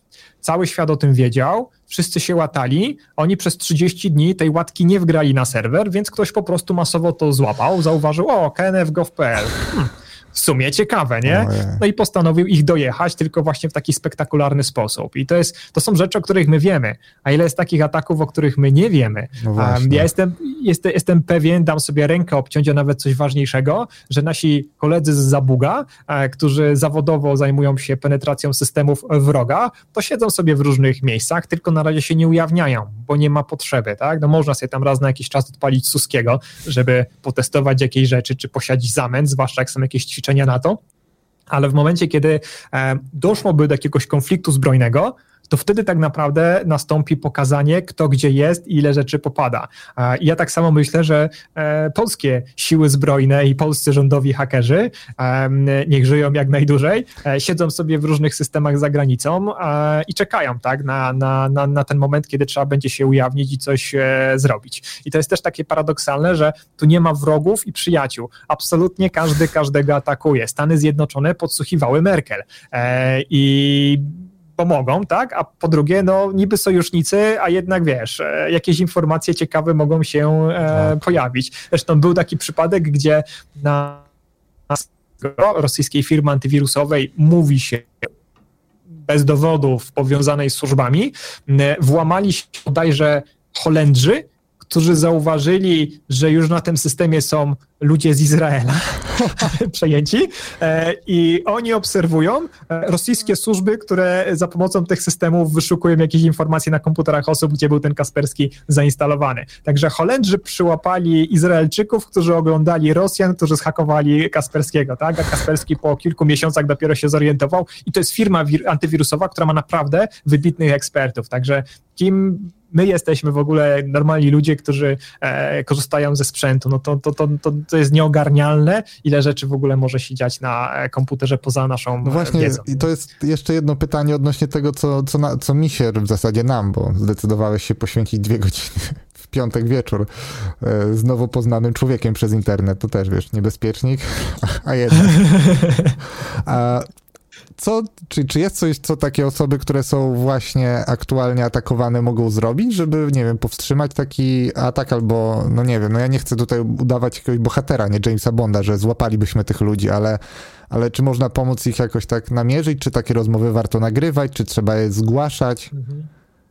Cały świat o tym wiedział, wszyscy się łatali, oni przez 30 dni tej łatki nie wgrali na serwer, więc ktoś po prostu masowo to złapał, zauważył, o, knf.gov.pl, hmm, w sumie ciekawe, nie? No i postanowił ich dojechać, tylko właśnie w taki spektakularny sposób. I to, jest, to są rzeczy, o których my wiemy. A ile jest takich ataków, o których my nie wiemy? No ja jestem, jestem, jestem pewien, dam sobie rękę obciąć, a nawet coś ważniejszego, że nasi koledzy z Zabuga, e, którzy zawodowo zajmują się penetracją systemów wroga, to siedzą sobie w różnych miejscach, tylko na razie się nie ujawniają, bo nie ma potrzeby, tak? No można sobie tam raz na jakiś czas odpalić Suskiego, żeby potestować jakieś rzeczy, czy posiadzić zamęt, zwłaszcza jak są jakieś ćwiczenia NATO, ale w momencie, kiedy e, doszłoby do jakiegoś konfliktu zbrojnego, to wtedy tak naprawdę nastąpi pokazanie, kto gdzie jest i ile rzeczy popada. I ja tak samo myślę, że e, polskie siły zbrojne i polscy rządowi hakerzy, niech żyją jak najdłużej, e, siedzą sobie w różnych systemach za granicą i czekają tak, na, na, na, na ten moment, kiedy trzeba będzie się ujawnić i coś e, zrobić. I to jest też takie paradoksalne, że tu nie ma wrogów i przyjaciół. Absolutnie każdy każdego atakuje. Stany Zjednoczone podsłuchiwały Merkel i pomogą, tak? A po drugie, no niby sojusznicy, a jednak wiesz, e, jakieś informacje ciekawe mogą się e, tak. pojawić. Zresztą był taki przypadek, gdzie na rosyjskiej firmy antywirusowej mówi się bez dowodów powiązanej z służbami, włamali się bodajże Holendrzy, którzy zauważyli, że już na tym systemie są ludzie z Izraela przejęci e, i oni obserwują e, rosyjskie służby, które za pomocą tych systemów wyszukują jakieś informacje na komputerach osób, gdzie był ten Kasperski zainstalowany. Także Holendrzy przyłapali Izraelczyków, którzy oglądali Rosjan, którzy zhakowali Kasperskiego, tak? A Kasperski po kilku miesiącach dopiero się zorientował i to jest firma antywirusowa, która ma naprawdę wybitnych ekspertów. Także kim my jesteśmy w ogóle normalni ludzie, którzy e, korzystają ze sprzętu, no to, to, to, to, to jest nieogarnialne, ile rzeczy w ogóle może się dziać na e, komputerze poza naszą no właśnie, wiedzą. I to jest jeszcze jedno pytanie odnośnie tego, co, co, na, co mi się w zasadzie nam, bo zdecydowałeś się poświęcić dwie godziny w piątek wieczór e, z nowo poznanym człowiekiem przez internet, to też, wiesz, niebezpiecznik, a jednak. A co, czy, czy jest coś, co takie osoby, które są właśnie aktualnie atakowane, mogą zrobić, żeby, nie wiem, powstrzymać taki atak albo, no nie wiem, no ja nie chcę tutaj udawać jakiegoś bohatera, nie Jamesa Bonda, że złapalibyśmy tych ludzi, ale, ale czy można pomóc ich jakoś tak namierzyć, czy takie rozmowy warto nagrywać, czy trzeba je zgłaszać? Mhm.